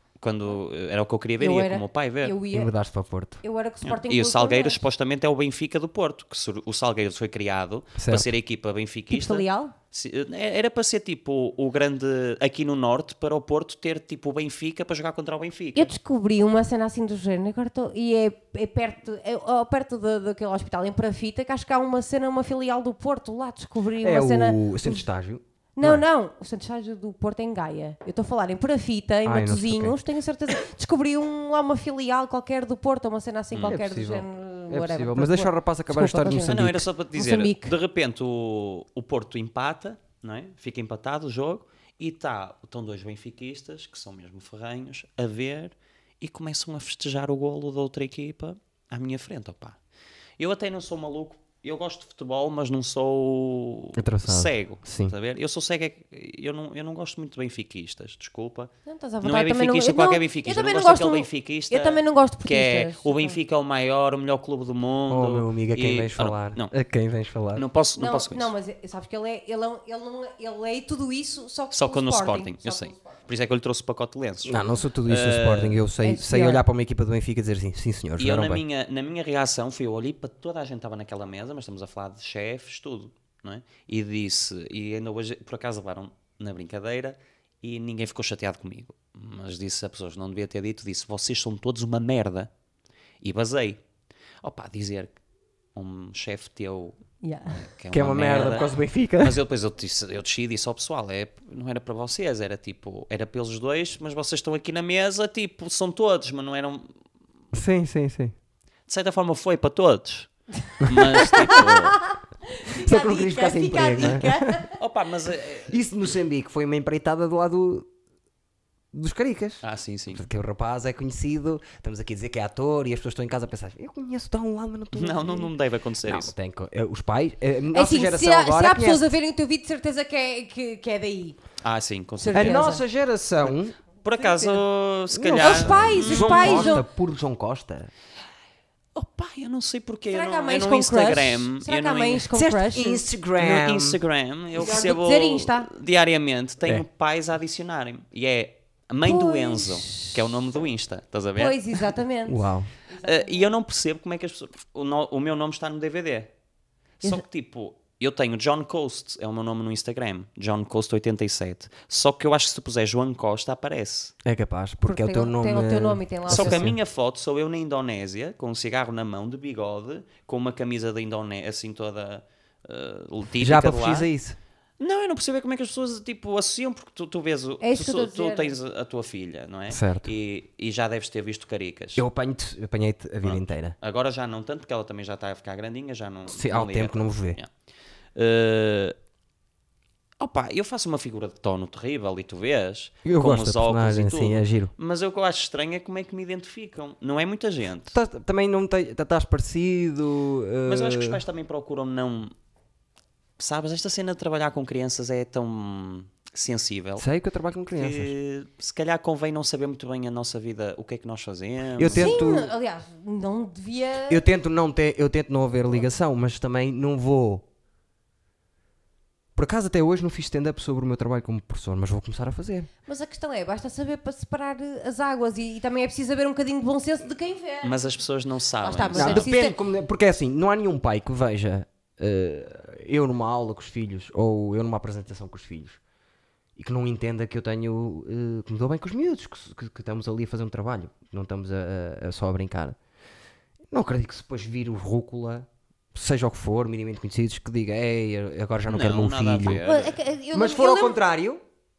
Quando eh, era o que eu queria ver, Eu ia era- com o meu pai ver. Eu E ia. mudaste para Porto. Eu era que o Sporting E o Clube Salgueiros, Porto. supostamente, é o Benfica do Porto. Que sur- o Salgueiros foi criado para Certo. ser a equipa Tipo benfiquista. filial? Se- eh, Era para ser tipo o grande aqui no Norte para o Porto ter tipo o Benfica para jogar contra o Benfica. Eu descobri uma cena assim do género agora estou- e é, é perto, é, ó, perto da- daquele hospital em Parafita que acho que há uma cena, uma filial do Porto lá. Descobri É uma cena. o centro de estágio. Não, é? não, o Santos Estágio do Porto é em Gaia. Eu estou a falar em Parafita, em Ah, eu não sei, Matosinhos, tenho certeza. Descobri um, lá uma filial qualquer do Porto, ou uma cena assim É qualquer possível. do género. É whatever, possível. pronto, Mas deixa o boa. rapaz acabar a história de Desculpa, Moçambique. Ah, não, um era só para te dizer. Moçambique. De repente o, o Porto empata, não é? fica empatado o jogo E tá, estão dois benfiquistas, que são mesmo ferranhos, a ver e começam a festejar o golo da outra equipa à minha frente, opá. Eu até não sou maluco, eu gosto de futebol, mas não sou Atravessado. cego, Sim. está a ver? Eu sou cego, é que- eu não, eu não gosto muito de benfiquistas, desculpa. Não estás à Não vontade, é também não- benfiquista, eu qualquer não- benfiquista. eu também não não gosto daquele gosto- benfiquista. eu também não gosto de Que é portistas. o Benfica é o maior, o melhor clube do mundo. Oh, meu amigo, a quem e- vens Ah, não, falar? Não, A quem vens falar? não posso, não, posso com isso. não, mas é- sabes que ele é, ele, é, um- ele, não, é- ele é tudo isso só que Só pelo que no Sporting, só eu sei. pelo Sporting. Por isso é que eu lhe trouxe o pacote de lenços. Não, não sou tudo isso do Sporting. Eu sei, é sei pior. olhar para uma equipa do Benfica Eh, e dizer assim, sim senhor, E eu, jogaram na bem. minha, na minha reação, fui eu olhei para toda a gente que estava naquela mesa, mas estamos a falar de chefes, tudo, não é? E disse, e ainda hoje, por acaso, levaram na brincadeira e ninguém ficou chateado comigo. Mas disse a pessoas, que não devia ter dito, disse, vocês são todos uma merda. E basei. Opa, dizer que um chefe teu Yeah. que é, Que é uma merda, por causa do Benfica. Mas eu depois eu, disse, eu desci e disse ao pessoal: é, não era para vocês, era tipo, era pelos dois, mas vocês estão aqui na mesa, tipo, são todos, mas não eram. Sim, sim, sim. De certa forma foi para todos. Mas tipo. Só que não querias ficar sem Fica a emprego, não é? dica. Opa, mas. é- Isso de Moçambique foi uma empreitada do lado dos caricas. Ah, sim, sim. Porque o rapaz é conhecido, estamos aqui a dizer que é ator e as pessoas estão em casa a pensar, eu conheço de um lado, mas não estou. Não, não, não deve acontecer Não, isso. tem co- eh, os pais, a É nossa assim, geração se há, se agora é. há pessoas conhece. a verem o teu vídeo, de certeza que é, que, que é daí. Ah, sim, com A certeza. Certeza. nossa geração, Por acaso, se Não, calhar. Os pais, os João pais. Costa, João- puro João Costa. Opa, Oh, eu não sei porquê. Será eu que há não, eu mães no com Instagram. crush? Será eu que há no mães com Disseste crush? Instagram. No Instagram, eu Melhor do que recebo dizer Insta. diariamente, tenho É. pais a adicionarem-me. E é a mãe do Pois. Enzo, que é o nome do Insta, estás a ver? Pois, exatamente. Uau. Eh, e eu não percebo como é que as pessoas. O, no- o meu nome está no DVD. Só que tipo, eu tenho John Coast, é o meu nome no Instagram, John Coast87. Só que eu acho que se puser João Costa, aparece. É capaz, porque, é o tem teu o- nome. tem o teu nome e tem lá o Só teu que a minha foto sou eu na Indonésia, com um cigarro na mão, de bigode, com uma camisa da Indonésia, assim toda. Uh, Já para de fugir lá. a isso. Não, eu não percebo é como é que as pessoas tipo, associam, porque tu, tu vês o, É isso tu, que eu estou a tu tens dizer. a tua filha, não é? Certo. E, e já deves ter visto caricas. Eu apanho-te, eu apanhei-te a vida Ah. inteira. Agora já não tanto, porque ela também já está a ficar grandinha, já não. Sim, não há um liga tempo que não vos vê. Yeah. Eh, opa, eu faço uma figura de tono terrível e tu vês Eu com gosto os da óculos e personagem, tudo. sim, é giro. Mas o que eu acho estranho é como é que me identificam. Não é muita gente. Tá- também não te- tá- estás parecido. eh, Mas eu acho que os pais também procuram não. Sabes, esta cena de trabalhar com crianças é tão sensível. Sei que eu trabalho com crianças. que é se calhar convém não saber muito bem a nossa vida, o que é que nós fazemos. Eu tento, Sim, aliás, não devia. eu tento não ter, eu tento não haver ligação, mas também não vou. Por acaso até hoje não fiz stand-up sobre o meu trabalho como professor, mas vou começar a fazer. Mas a questão é, basta saber para separar eh, as águas e, e também é preciso haver um bocadinho de bom senso de quem vê. Mas as pessoas não sabem. está, mas Não, é sabes? preciso depende, ter- como- porque é assim, não há nenhum pai que veja eh, eu numa aula com os filhos ou eu numa apresentação com os filhos e que não entenda que eu tenho eh, que me dou bem com os miúdos, que, se- que- que estamos ali a fazer um trabalho, não estamos a, a- a só a brincar. Não acredito que se depois vir o Rúcula, seja o que for, minimamente conhecidos, que diga ei, agora já não, quero o meu nada a filho. ver. Mas, é que, eh, eu Mas lembro- se for eu ao lembro- contrário,